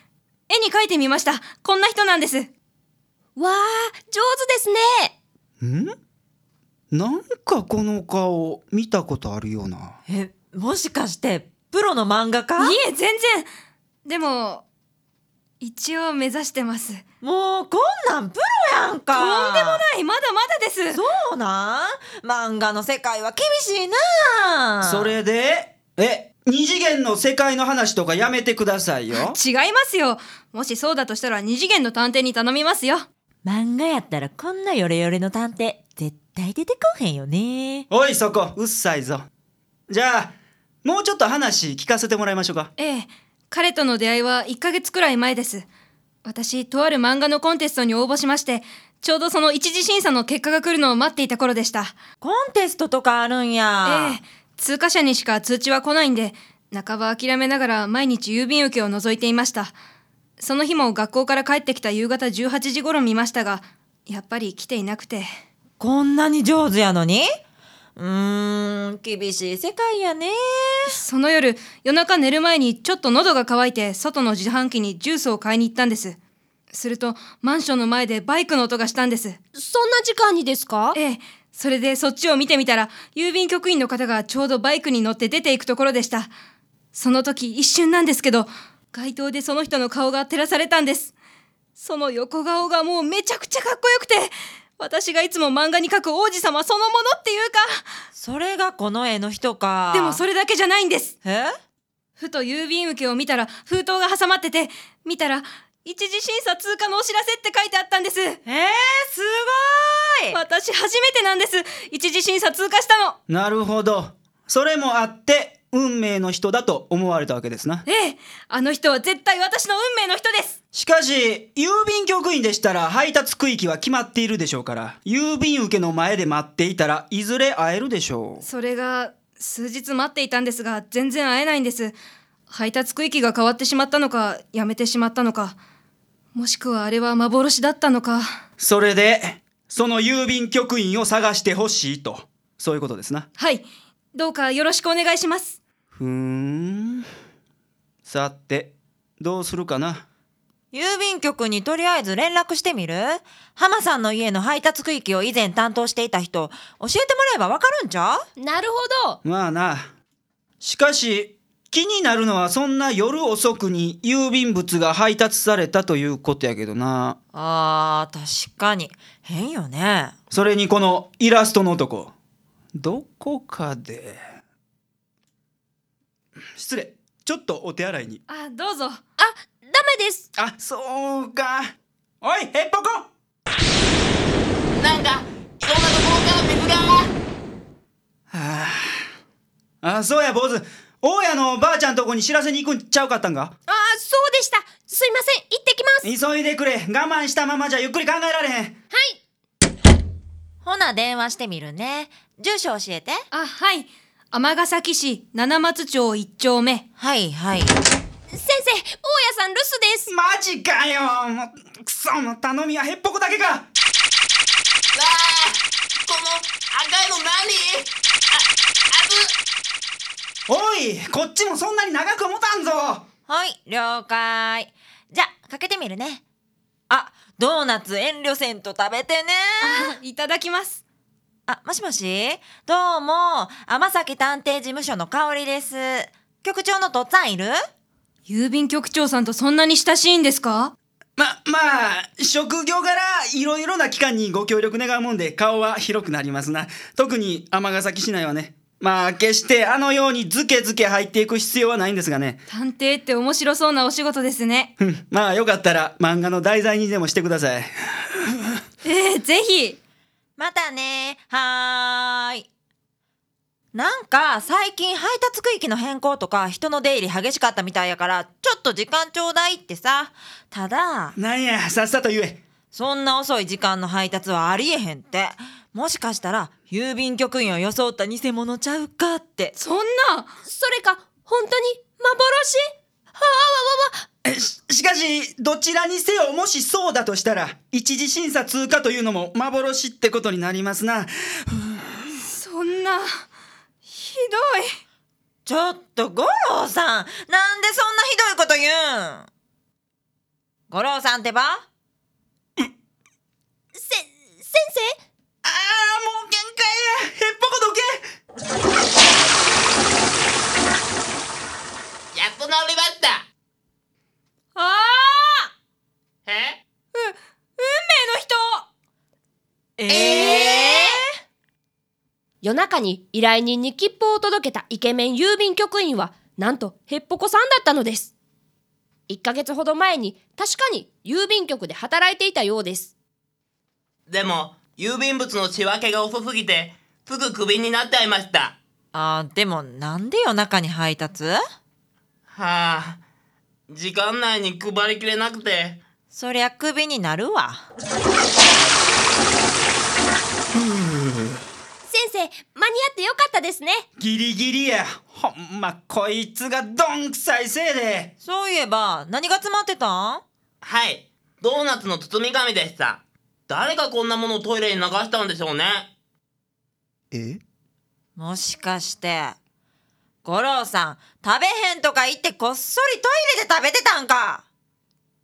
描いてみました。こんな人なんです。わあ上手ですねんなんかこの顔見たことあるようなえもしかしてプロの漫画家いえ全然でも一応目指してますとんもうこんなんプロやんかでもないまだまだですそうなん漫画の世界は厳しいなそれでえ二次元の世界の話とかやめてくださいよ違いますよもしそうだとしたら二次元の探偵に頼みますよ漫画やったらこんなヨレヨレの探偵絶対出てこへんよねおいそこうっさいぞじゃあもうちょっと話聞かせてもらいましょうかええ彼との出会いは1ヶ月くらい前です私とある漫画のコンテストに応募しましてちょうどその一次審査の結果が来るのを待っていた頃でしたコンテストとかあるんやええ通過者にしか通知は来ないんで半ば諦めながら毎日郵便受けを覗いていましたその日も学校から帰ってきた夕方18時頃見ましたがやっぱり来ていなくてこんなに上手やのにうーん厳しい世界やねその夜、夜中寝る前にちょっと喉が渇いて、外の自販機にジュースを買いに行ったんです。すると、マンションの前でバイクの音がしたんです。そんな時間にですかええ、それでそっちを見てみたら、郵便局員の方がちょうどバイクに乗って出ていくところでした。その時一瞬なんですけど、街灯でその人の顔が照らされたんです。その横顔がもうめちゃくちゃかっこよくて、私がいつも漫画に描く王子様そのものっていうか、それがこの絵の人かでもそれだけじゃないんです。えふと郵便受けを見たら封筒が挟まってて見たら一次審査通過のお知らせって書いてあったんですえー、すごい私初めてなんです一次審査通過したのなるほどそれもあって運命の人だと思われたわけですなええあの人は絶対私の運命の人ですしかし郵便局員でしたら配達区域は決まっているでしょうから郵便受けの前で待っていたらいずれ会えるでしょうそれが数日待っていたんですが全然会えないんです配達区域が変わってしまったのかやめてしまったのかもしくはあれは幻だったのかそれでその郵便局員を探してほしいとそういうことですなはいどうかよろしくお願いしますふーんさてどうするかな郵便局にとりあえず連絡してみる浜さんの家の配達区域を以前担当していた人教えてもらえばわかるんちゃうなるほどまあなしかし気になるのはそんな夜遅くに郵便物が配達されたということやけどなあー確かに変よねそれにこのイラストの男どこかで失礼ちょっとお手洗いにあどうぞダメですあそうかおいヘッポコなんかいろんなところから水があそうや坊主大家のばあちゃんとこに知らせに行くんちゃうかったんかああそうでしたすいません行ってきます急いでくれ我慢したままじゃゆっくり考えられへんほな電話してみるね住所教えてあはい尼崎市七松町一丁目はいはい先生大家さん留守ですマジかよもうくそもう頼みはヘッポコだけかあーこの赤いの何あおいこっちもそんなに長く持たんぞはい了解じゃかけてみるねあドーナツ遠慮せんと食べてねいただきますあ、もしもしどうも、天崎探偵事務所の香りです。局長のとっつぁんいる郵便局長さんとそんなに親しいんですかま、まあ、職業柄、いろいろな機関にご協力願うもんで、顔は広くなりますな。特に、尼崎市内はね。まあ、決してあのようにズケズケ入っていく必要はないんですがね。探偵って面白そうなお仕事ですねうんまあ、よかったら、漫画の題材にでもしてください。ええぜひまたねはーい。なんか、最近配達区域の変更とか、人の出入り激しかったみたいやから、ちょっと時間ちょうだいってさ。ただ、なんや、さっさと言え。そんな遅い時間の配達はありえへんって。もしかしたら、郵便局員を装った偽物ちゃうかって。そんなそれか本当に幻ああわわわえししかし、どちらにせよ、もしそうだとしたら、一次審査通過というのも幻ってことになりますな。そんなひどいちょっと、五郎さん、なんでそんなひどいこと言うん五郎さんってばせ先生ああ、もう限界や。へっぽこどけ。ずやっと治りましたあええ夜中に依頼人に切符を届けたイケメン郵便局員はなんとヘッポコさんだったのです1ヶ月ほど前に確かに郵便局で働いていたようですでも郵便物の仕分けが遅すぎてすぐクビになっちゃいましたあーでもなんで夜中に配達はあ時間内に配りきれなくてそりゃクビになるわ先生間に合ってよかったですねギリギリや。ほんま、こいつがどんくさいせいで。そういえば何が詰まってたんはいドーナツの包み紙でした誰がこんなものをトイレに流したんでしょうねえもしかして五郎さん食べへんとか言ってこっそりトイレで食べてたんか